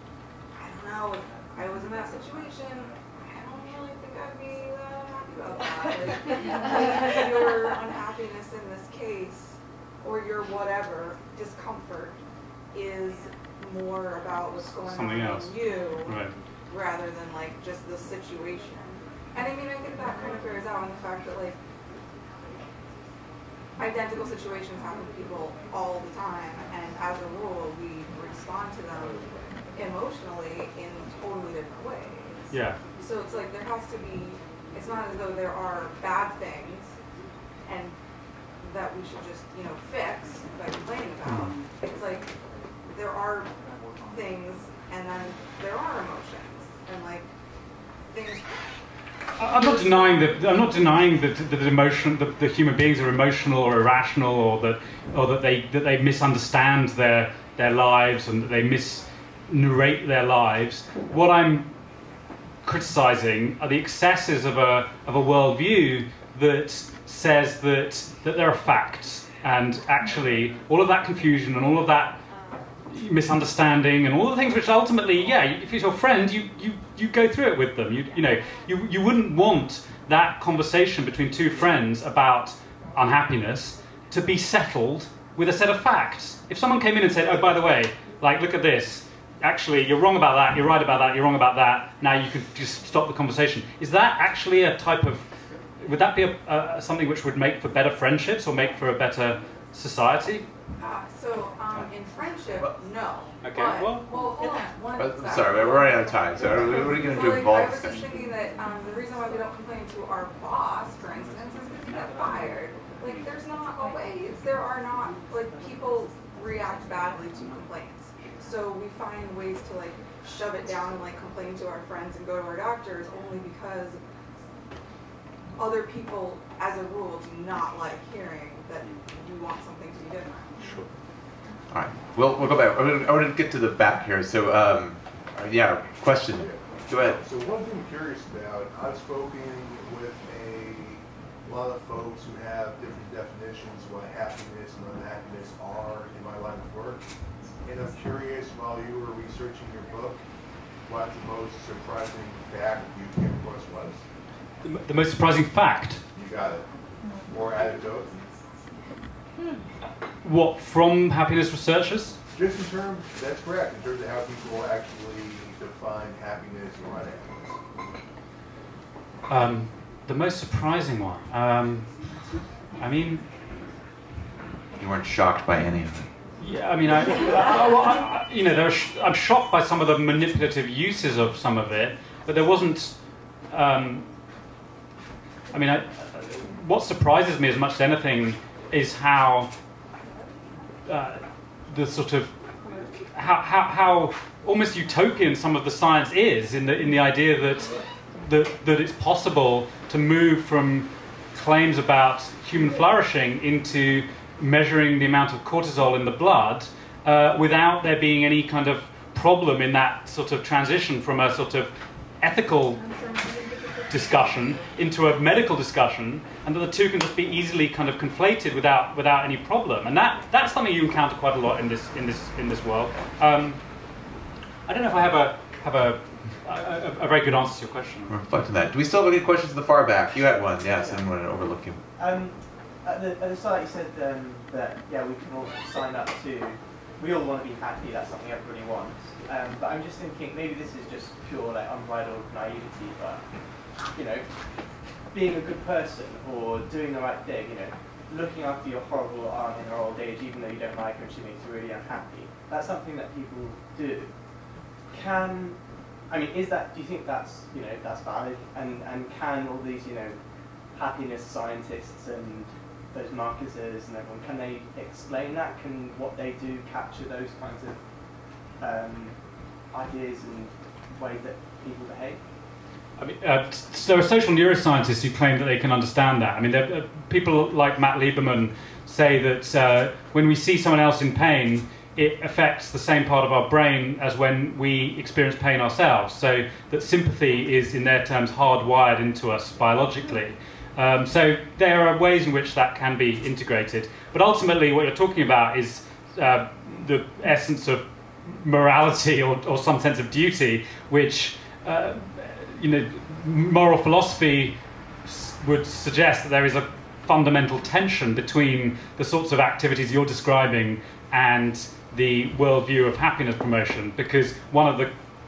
I don't know, if I was in that situation, I don't really think I'd be uh, happy about that. Like, your unhappiness in this case, or your whatever, discomfort, is more about what's going Something on else. in you right. Rather than like just the situation. And I mean, I think that kind of bears out on the fact that like identical situations happen to people all the time, and as a rule, we respond to them emotionally in totally different ways. Yeah. So it's like there has to be. It's not as though there are bad things, and that we should just you know fix by complaining about. Mm-hmm. It's like there are things, and then there are emotions, and like things I'm not denying that. I'm not denying that, that emotion, that the human beings are emotional or irrational, or that, or that they that they misunderstand their their lives and that they mis narrate their lives. What I'm criticizing are the excesses of a of a worldview that says that that there are facts, and actually all of that confusion and all of that misunderstanding and all the things which ultimately, yeah, if it's your friend, you, you, you go through it with them. You, you know, you, you wouldn't want that conversation between two friends about unhappiness to be settled with a set of facts. If someone came in and said, oh, by the way, like, look at this, actually, you're wrong about that, you're right about that, you're wrong about that, now you could just stop the conversation. Is that actually a type of, would that be a, something which would make for better friendships or make for a better society? Uh, so, um, in friendship, no. Okay, But, well- well, hold on, one But, sorry, we're running out of time. So, what are we going to do? like, I was just thinking that, um, the reason why we don't complain to our boss, for instance, is because he got fired. Like, there's not a way, there are not, like, people react badly to complaints. So we find ways to, like, shove it down and, like, complain to our friends and go to our doctors only because other people, as a rule, do not like hearing that you want something to be different. Sure. All right. We'll, we'll go back. I want, to, I want to get to the back here. So, um, yeah, question. Go ahead. So one thing I'm curious about, I've spoken with a lot of folks who have different definitions of what happiness and unhappiness are in my line of work. And I'm curious, while you were researching your book, what the most surprising fact you came across was. The, the most surprising fact. You got it. More anecdote? What, from happiness researchers? Just in terms, that's correct, in terms of how people actually define happiness or unhappiness. Um, the most surprising one. Um, I mean, You weren't shocked by any of it. yeah, I mean, I, I, well, I- I- you know, there are sh- I'm shocked by some of the manipulative uses of some of it, but there wasn't. Um, I mean, I, what surprises me as much as anything is how uh, the sort of how, how, how almost utopian some of the science is in the in the idea that that, that it's possible to move from claims about human flourishing into measuring the amount of cortisol in the blood uh, without there being any kind of problem in that sort of transition from a sort of ethical discussion into a medical discussion, and that the two can just be easily kind of conflated without without any problem. And that that's something you encounter quite a lot in this in this in this world. Um, I don't know if I have a have a a, a, a very good answer to your question. Reflect on that. Do we still have any questions in the far back? You had one, yes. I didn't want to overlook you. Um, at, the, at the start, you said um, that yeah, we can all sign up to. We all want to be happy. That's something everybody wants. Um, but I'm just thinking maybe this is just pure like unbridled naivety. But you know, being a good person or doing the right thing. You know, looking after your horrible aunt in her old age, even though you don't like her and she makes you really unhappy. That's something that people do. Can I mean, is that? Do you think that's you know that's valid? And and can all these you know happiness scientists and those marketers and everyone can they explain that? Can what they do capture those kinds of um, ideas and ways that people behave? I mean, uh, there are social neuroscientists who claim that they can understand that. I mean, uh, people like Matt Lieberman say that uh, when we see someone else in pain, it affects the same part of our brain as when we experience pain ourselves. So that sympathy is, in their terms, hardwired into us biologically. Um, so there are ways in which that can be integrated. But ultimately, what you're talking about is uh, the essence of morality or, or some sense of duty, which uh, you know, moral philosophy would suggest that there is a fundamental tension between the sorts of activities you're describing and the worldview of happiness promotion, because one of the